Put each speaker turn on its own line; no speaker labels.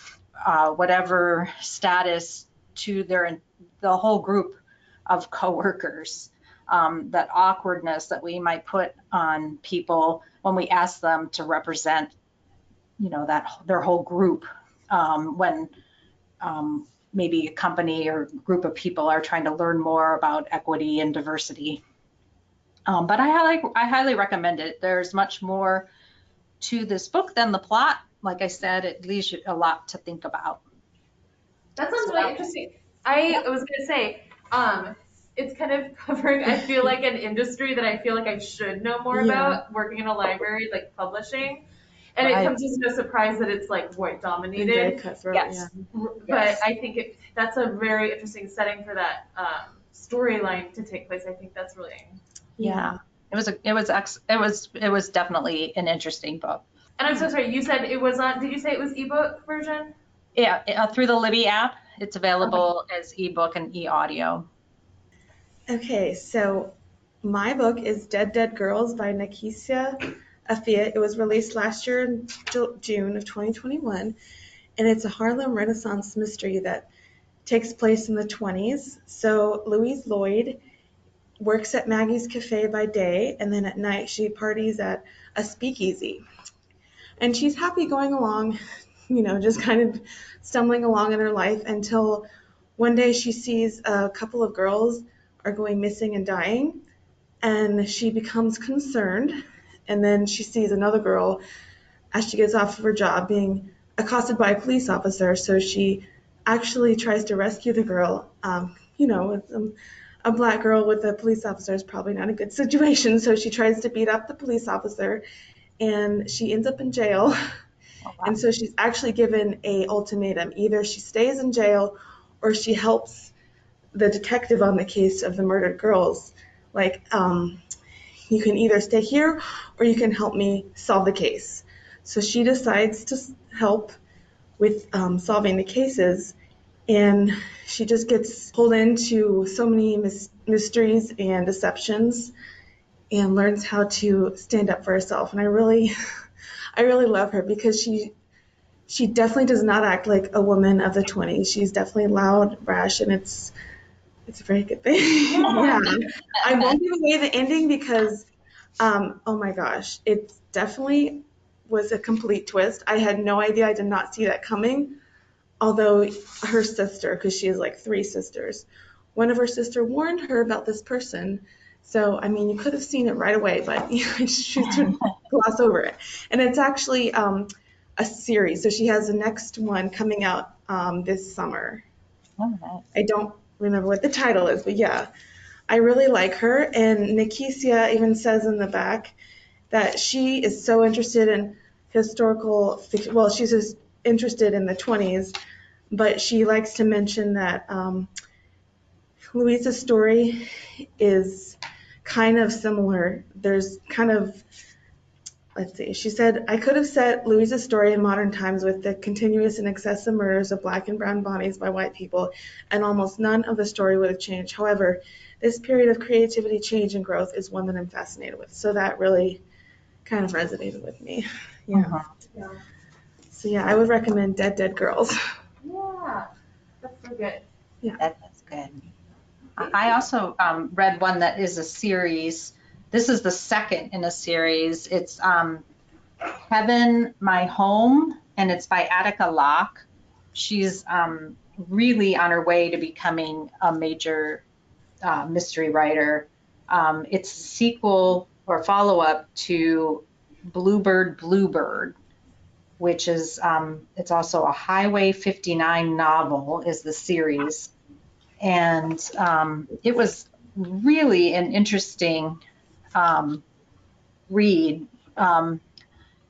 uh, whatever status to their the whole group of coworkers. Um, that awkwardness that we might put on people when we ask them to represent, you know, that their whole group um, when um, maybe a company or group of people are trying to learn more about equity and diversity. Um, but I highly, I highly recommend it. There's much more to this book than the plot like I said, it leaves you a lot to think about.
That sounds really interesting. I was gonna say, um, it's kind of covering, I feel like an industry that I feel like I should know more
Yeah.
about, working in a library, like publishing. And it
Right.
comes as no surprise that it's like white
And very
dominated.
cutthroat,
Yes.
yeah.
But
Yes.
I think it, that's a very interesting setting for that, um, storyline to take place. I think that's really,
Yeah. It was a, it was ex, it was, it was definitely an interesting book.
and I'm so sorry, you said it was on, did you say it was ebook version?
Yeah, uh, through the Libby app, it's available as ebook and e-audio.
Okay, so my book is Dead Dead Girls by Nekesa Afia. It was released last year in June of 2021, and it's a Harlem Renaissance mystery that takes place in the 20s. So Louise Lloyd works at Maggie's Cafe by day, and then at night she parties at a speakeasy. And she's happy going along, you know, just kind of stumbling along in her life until one day she sees a couple of girls are going missing and dying, and she becomes concerned. And then she sees another girl as she gets off of her job being accosted by a police officer. So she actually tries to rescue the girl. Um, you know, with, um, a black girl with a police officer is probably not a good situation. So she tries to beat up the police officer, and she ends up in jail.
Oh, wow.
And so she's actually given a ultimatum. Either she stays in jail or she helps the detective on the case of the murdered girls. Like, um, you can either stay here or you can help me solve the case. So she decides to help with um, solving the cases. And she just gets pulled into so many mys- mysteries and deceptions and learns how to stand up for herself. And I really, I really love her because she she definitely does not act like a woman of the 20s. She's definitely loud, brash, and it's it's a very good thing. yeah. I won't give away the ending because, um, oh my gosh, it definitely was a complete twist. I had no idea. I did not see that coming. Although her sister, because she has like three sisters, one of her sister warned her about this person. So I mean, you could have seen it right away, but you know, she would gloss over it. And it's actually um, a series. So she has the next one coming out um, this summer.
All right.
I don't remember what the title is, but yeah, I really like her. And Nekesa even says in the back that she is so interested in historical fiction. Well, she's just interested in the 20s, but she likes to mention that um, Louisa's story is kind of similar. There's kind of let's see, she said, I could have set Louisa's story in modern times with the continuous and excessive murders of black and brown bodies by white people, and almost none of the story would have changed. However, this period of creativity, change, and growth is one that I'm fascinated with. So that really kind of resonated with me. Yeah.
Uh-huh.
So yeah, I would recommend Dead Dead Girls.
Yeah, that's so good.
That, that's good. I I also um, read one that is a series. This is the second in a series. It's um, Heaven, My Home, and it's by Attica Locke. She's um, really on her way to becoming a major uh, mystery writer. Um, it's a sequel or follow up to Bluebird, Bluebird, which is um, it's also a Highway 59 novel, is the series and um, it was really an interesting um, read. Um,